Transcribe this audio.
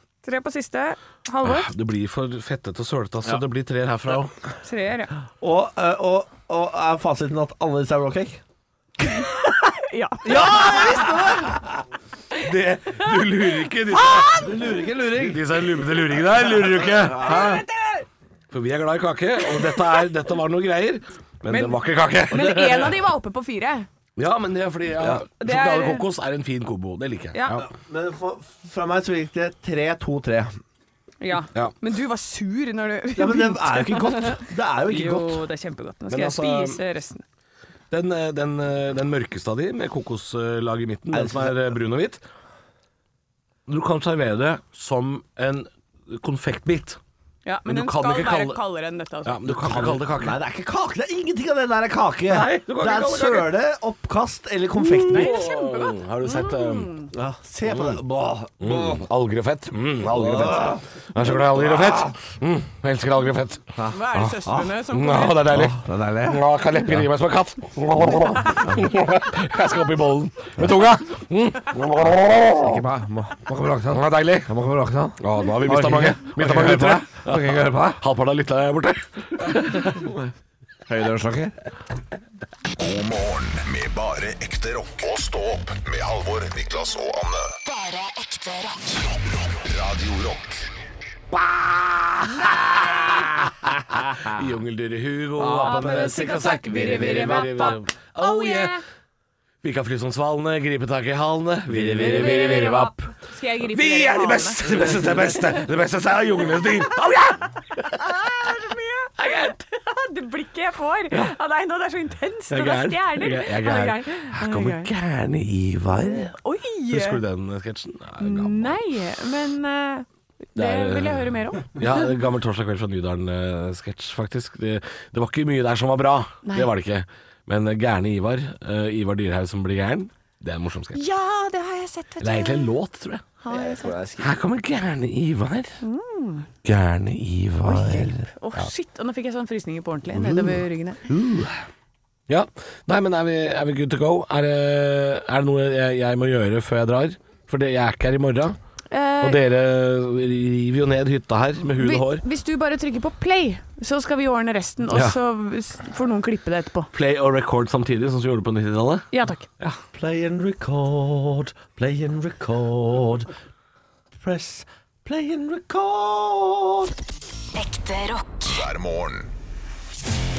Tre på siste. Halvor. Det blir for fettete og sølete, så det blir treer herfra òg. Treer, ja. Og, eh, og, og er fasiten at alle disse er raw cake? ja. Det, du lurer ikke. Faen! Du lurer ikke luring. Disse lubne luringene her lurer du ikke. Hæ? For vi er glad i kake, og dette, er, dette var noe greier. Men, det var ikke kake. Men én av de var oppe på fire. Ja, men det er fordi ja, Det er- sjokolade og kokos er en fin kombo. Det liker jeg. Ja. Men for, fra meg så gikk det tre, to, tre. Ja. Ja. Men du var sur når du Ja, men det er jo ikke godt. Det er jo ikke Jo, godt. det er kjempegodt. Nå Men skal jeg altså- spise resten. Den, eh, den, eh, den mørkeste av de, med kokoslag i midten, Er den det som er eh, brun og hvit Du kan servere det som en konfektbit. Ja, men, Men du den kan skal være ikke kalle- kaldere enn dette. Altså. Ja, men du kan ikke kalle det kake. Nei, det er ikke kake. Det er ingenting av det der er kake. Nei, du kan ikke det er kalle det kake. søle, oppkast eller konfektbit. Mm, har du sett eh, Ja, se på det. Bah. Mm, alger og fett. Mm, alger og fett. Jeg er så glad i alger og fett. Mm, jeg elsker alger og fett. Hva er det søstrene som Nå, det er deilig. Det er deilig. Nå kan leppene gi meg som en katt. Jeg skal opp i bollen med tunga. Mm. Ikke meg. Må, må komme langt an. Det er deilig. Jeg må komme langt an. Å, nå har vi mista mange. Mista mange lyttere. Kan ikke høre på deg. Halvparten av lytterne er borte. Høydørslager. God morgen med bare ekte rock. Og stå opp med Halvor, Niklas og Anne. Bare ekte rock. Rock, rock, Radio Rock. Jungeldyret Hugo, apene sikk og sakk, virre, virre, virre, virre. Oh yeah. Vi kan fly som svalene, gripe tak i halene. Virre, virre, virre, virre, vapp. Skal jeg gripe Vi dere i er de halene? beste, de beste, de beste. De beste sa junglenes dyr. Oh yeah! Jeg er gæren. Det blikket jeg får av deg nå, det er så intenst. Og det er stjerner. Jeg er Ja, gæren. Her kommer gærne Ivar. Oi! Husker du den eh, sketsjen? Nei, gammel. Nei, men eh, det eh, er- vil jeg høre mer om. Ja, gammel torsdag kveld fra Nydalen-sketsj, faktisk. Det, det var ikke mye der som var bra. Det var det ikke. Men gærne Ivar, eh, Ivar Dyrhaug som blir gæren, det er en morsom sketsj. Ja, det har jeg sett. Det er egentlig en låt, tror jeg. Å, Her kommer gærne Ivar. Mm. Gærne Ivar. shit. Og nå fikk jeg sånn frysninger på ordentlig Mm. nedover ryggen. her. Ja. Nei, men er vi, er eh, vi good to go? Er, det- er det noe jeg, jeg må gjøre før jeg drar? For det, jeg er ikke her i morgen. Eh, Og dere river jo ned hytta her med hud og hår. vi- Hvis du bare trykker på play, så skal vi ordne resten, og Ja. så s- får noen klippe det etterpå. Play og record samtidig, sånn som vi gjorde på 90-tallet. Ja takk. Play and record, play and record. Press play and record. Ekte rock. hver morgen.